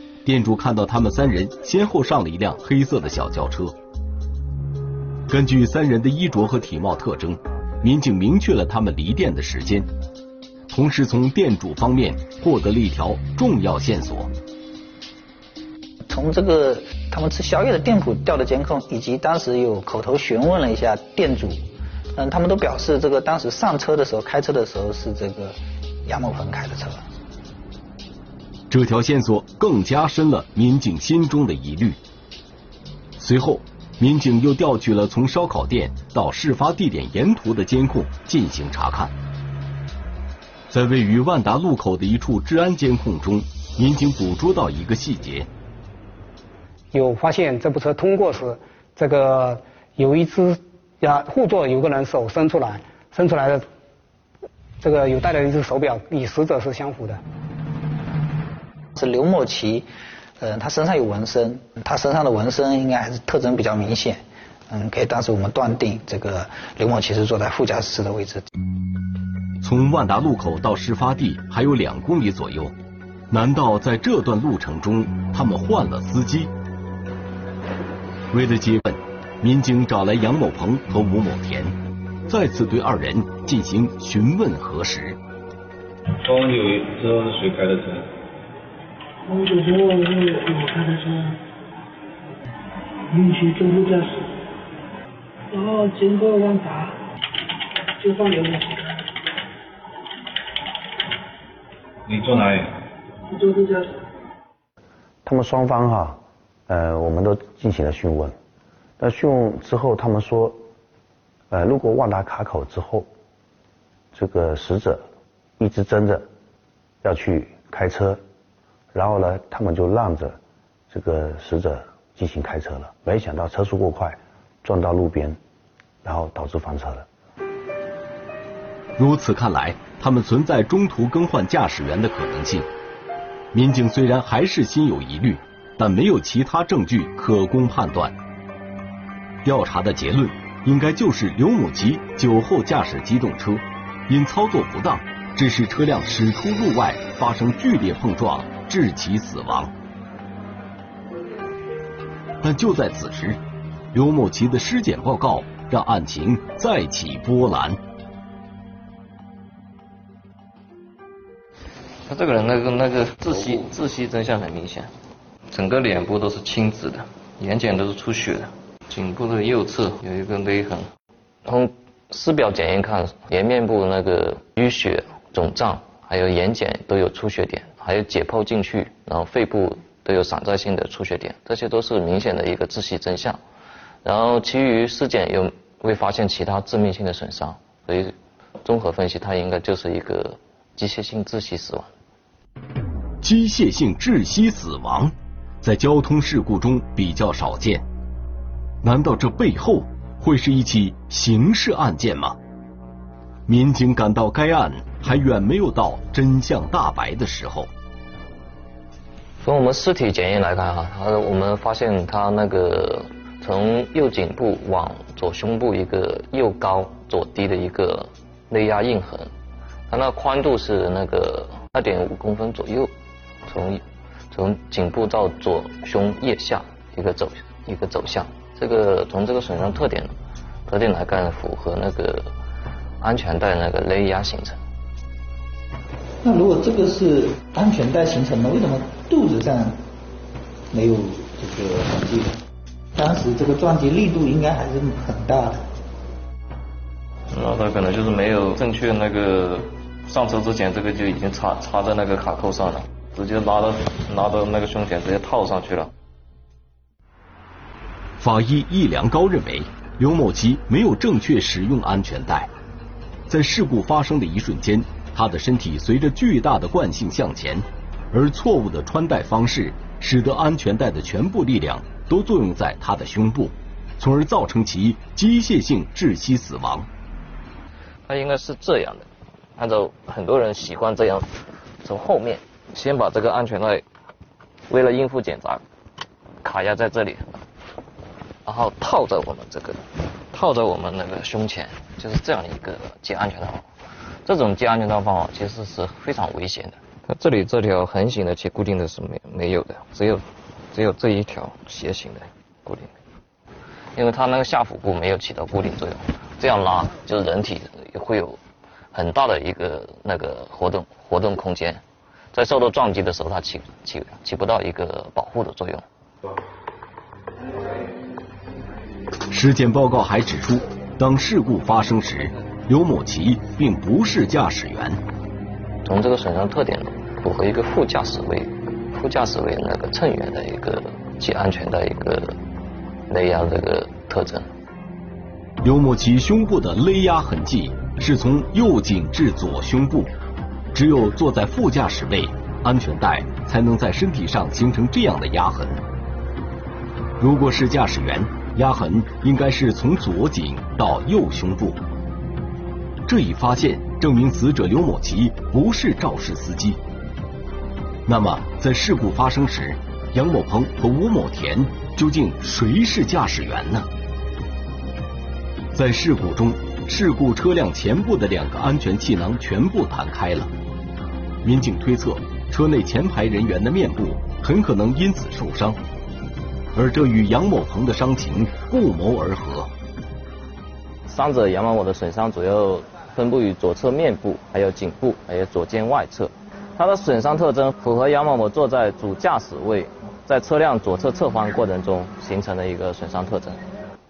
店主看到他们三人先后上了一辆黑色的小轿车，根据三人的衣着和体貌特征。民警明确了他们离店的时间，同时从店主方面获得了一条重要线索。从这个他们吃宵夜的店铺调的监控，以及当时有口头询问了一下店主，嗯，他们都表示这个当时上车的时候开车的时候是这个杨某鹏开的车。这条线索更加深了民警心中的疑虑。随后。民警又调取了从烧烤店到事发地点沿途的监控进行查看，在位于万达路口的一处治安监控中，民警捕捉到一个细节：有发现这部车通过时，这个有一只呀后座有个人手伸出来，伸出来的这个有戴了一只手表，与死者是相符的。是刘某奇。嗯，他身上有纹身，他身上的纹身应该还是特征比较明显。嗯，可以当时我们断定这个刘某其实坐在副驾驶室的位置。从万达路口到事发地还有两公里左右，难道在这段路程中他们换了司机？为了接问，民警找来杨某鹏和吴某田，再次对二人进行询问核实。封酒之后是谁开的车？封酒之后是我开的车，允许中途驾驶，然后经过万达就放刘某奇开。你坐哪里？我坐副驾驶。他们双方哈，呃，我们都进行了讯问。那讯问之后，他们说，呃，路过万达卡口之后，这个死者一直争着要去开车，然后呢，他们就让着这个死者进行开车了。没想到车速过快，撞到路边，然后导致翻车了。如此看来，他们存在中途更换驾驶员的可能性。民警虽然还是心有疑虑，但没有其他证据可供判断。调查的结论应该就是刘某吉酒后驾驶机动车，因操作不当，致使车辆驶出路外，发生剧烈碰撞，致其死亡。但就在此时，刘某奇的尸检报告让案情再起波澜。他这个人那个那个窒息窒息真相很明显，整个脸部都是青紫的，眼睑都是出血的，颈部的右侧有一个勒痕。从尸表检验看，颜面部那个淤血肿胀，还有眼睑都有出血点，还有解剖进去，然后肺部都有散在性的出血点，这些都是明显的一个窒息真相。然后其余尸检又未发现其他致命性的损伤，所以综合分析，他应该就是一个机械性窒息死亡。机械性窒息死亡，在交通事故中比较少见。难道这背后会是一起刑事案件吗？民警赶到该案还远没有到真相大白的时候。从我们尸体检验来看，哈，呃，我们发现他那个从右颈部往左胸部一个右高左低的一个勒压印痕，它那宽度是那个二点五公分左右。从从颈部到左胸腋下一个走一个走向，这个从这个损伤特点特点来看，符合那个安全带那个勒压形成。那如果这个是安全带形成的，为什么肚子上没有这个痕迹？当时这个撞击力度应该还是很大的。那他可能就是没有正确那个上车之前，这个就已经插插在那个卡扣上了。直接拉到拉到那个胸前，直接套上去了。法医易良高认为，刘某奇没有正确使用安全带，在事故发生的一瞬间，他的身体随着巨大的惯性向前，而错误的穿戴方式，使得安全带的全部力量都作用在他的胸部，从而造成其机械性窒息死亡。他应该是这样的，按照很多人习惯这样，从后面。先把这个安全带，为了应付检查，卡压在这里，然后套在我们这个，套在我们那个胸前，就是这样一个系安全带。这种系安全带方法其实是非常危险的。它这里这条横行的且固定的是没没有的，只有只有这一条斜行的固定，因为它那个下腹部没有起到固定作用，这样拉就是人体也会有很大的一个那个活动活动空间。在受到撞击的时候，它起起起不到一个保护的作用。尸检报告还指出，当事故发生时，刘某奇并不是驾驶员。从这个损伤特点，符合一个副驾驶位、副驾驶位那个乘员的一个系安全带一个勒压这个特征。刘某奇胸部的勒压痕迹是从右颈至左胸部。只有坐在副驾驶位，安全带才能在身体上形成这样的压痕。如果是驾驶员，压痕应该是从左颈到右胸部。这一发现证明死者刘某奇不是肇事司机。那么，在事故发生时，杨某鹏和吴某田究竟谁是驾驶员呢？在事故中，事故车辆前部的两个安全气囊全部弹开了。民警推测，车内前排人员的面部很可能因此受伤，而这与杨某鹏的伤情不谋而合。伤者杨某某的损伤主要分布于左侧面部、还有颈部、还有左肩外侧。它的损伤特征符合杨某某坐在主驾驶位，在车辆左侧侧翻过程中形成的一个损伤特征。